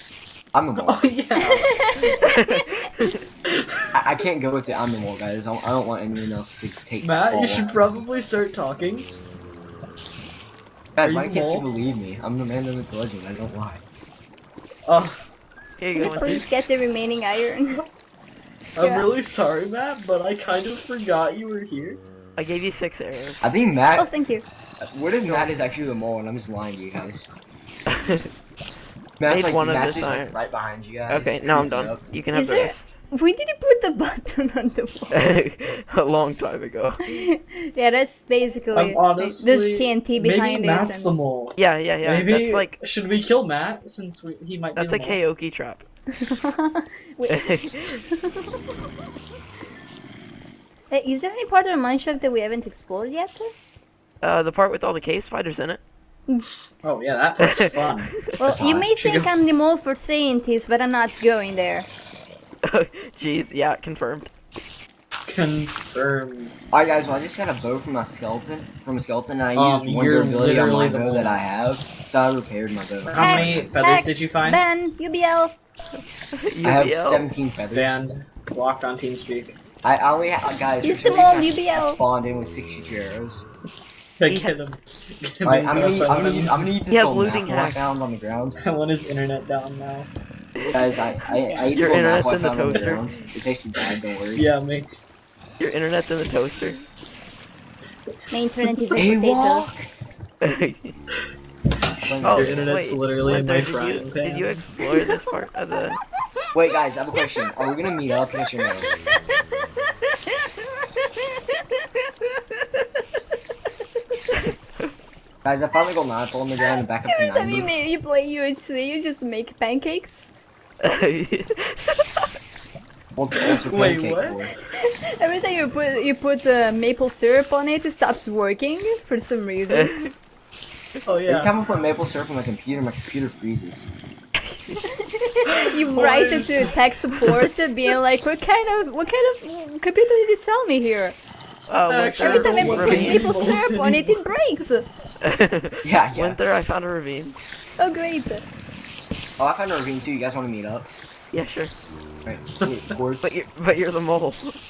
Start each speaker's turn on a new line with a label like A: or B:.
A: I'm the mole.
B: Oh yeah.
A: I, I can't go with it. I'm the mole, guys. I, don't- I don't want anyone else to take.
B: Matt,
A: all
B: you should probably start talking.
A: Guys,
B: Are
A: why
B: you
A: can't
B: mole?
A: you believe me? I'm the man of the legend. I don't lie.
B: Oh,
C: Here you go,
D: please get the remaining iron?
B: I'm
D: Yeah.
B: really sorry, Matt, but I kind of forgot you were here.
C: I gave you six arrows.
A: I think Matt.
D: oh, thank you.
A: What if Matt is actually the mole and I'm just lying to you guys? Matt's like,
C: one of
A: Matt's
C: this
A: just
C: iron.
A: like right behind you guys.
C: okay, now I'm done.
A: up.
C: You can have
D: Is
C: the
D: there-
C: rest.
D: We didn't put the button on the wall.
C: a long time ago.
D: yeah, that's basically
B: I'm honestly.
D: this TNT behind
B: maybe
D: it.
B: Matt's
D: and-
B: the mole.
C: Yeah, yeah, yeah.
B: maybe
C: That's like
B: should we kill Matt since we, he might
C: that's
B: be
C: a
B: the mole?
C: Kaoki trap.
D: Wait, Hey, is there any part of the mineshaft that we haven't explored yet?
C: uh, the part with all the cave spiders in it.
B: Oh yeah, that part's fun.
D: Well, you may
B: Should
D: think
B: go-
D: I'm the mole for saying this, but I'm not going there.
C: Jeez, yeah, confirmed.
B: Confirm.
A: Alright guys, well I just got a bow from a skeleton, from a skeleton, and I
B: Um,
A: used one
B: you're
A: durability on my bow that. I have, so I repaired my bow.
B: How many
D: Hex,
B: feathers
D: Hex,
B: did you find?
D: Ben, UBL.
A: I have 17 feathers.
B: Banned. Blocked on TeamSpeak.
A: I, I only have, guys,
D: Use
A: for
D: them all, UBL.
A: spawned in with 62 arrows.
B: Get him. Get him
A: Alright,
B: in
A: I'm gonna,
B: close,
A: I'm gonna,
B: I
A: use, I'm gonna use this
C: He has
A: little map I found on the ground.
B: I want his internet down now.
A: Guys, I, I, I
C: Your
A: the little map
C: internet's in the
A: found on the
C: toaster.
A: ground. It tasted bad, don't worry.
B: Yeah, me.
C: Your internet's in the toaster.
D: My internet is a
A: Hey,
D: potato.
A: walk!
C: Oh,
B: Your internet's
C: wait,
B: literally in
C: Winter,
B: my
C: did
B: frying
C: you,
B: pan.
C: Did you explore this part of the?
A: Wait, guys, I have a question. Are we gonna meet up? Yes or no? Guys, I found the gold apple on the ground and back up to
D: Every time you
A: 90.
D: make you play UHC, you just make pancakes.
A: What's, what's a
B: Wait,
A: pancake
B: what?
A: for?
D: Every time you put you put uh, maple syrup on it, it stops working for some reason.
B: Oh
A: Every
B: yeah.
A: time I put maple syrup on my computer, my computer freezes.
D: you write it to tech support, being like, "What kind of what kind of computer did you sell me here?"
C: Oh,
B: Actually,
D: Every time I put maple syrup on it, it breaks.
A: Yeah, yeah.
C: Winter, I found a ravine.
D: Oh great!
A: Oh, I found a ravine too. You guys want to meet up?
C: Yeah, sure.
A: Right. Wait,
C: But you're but you're the mole.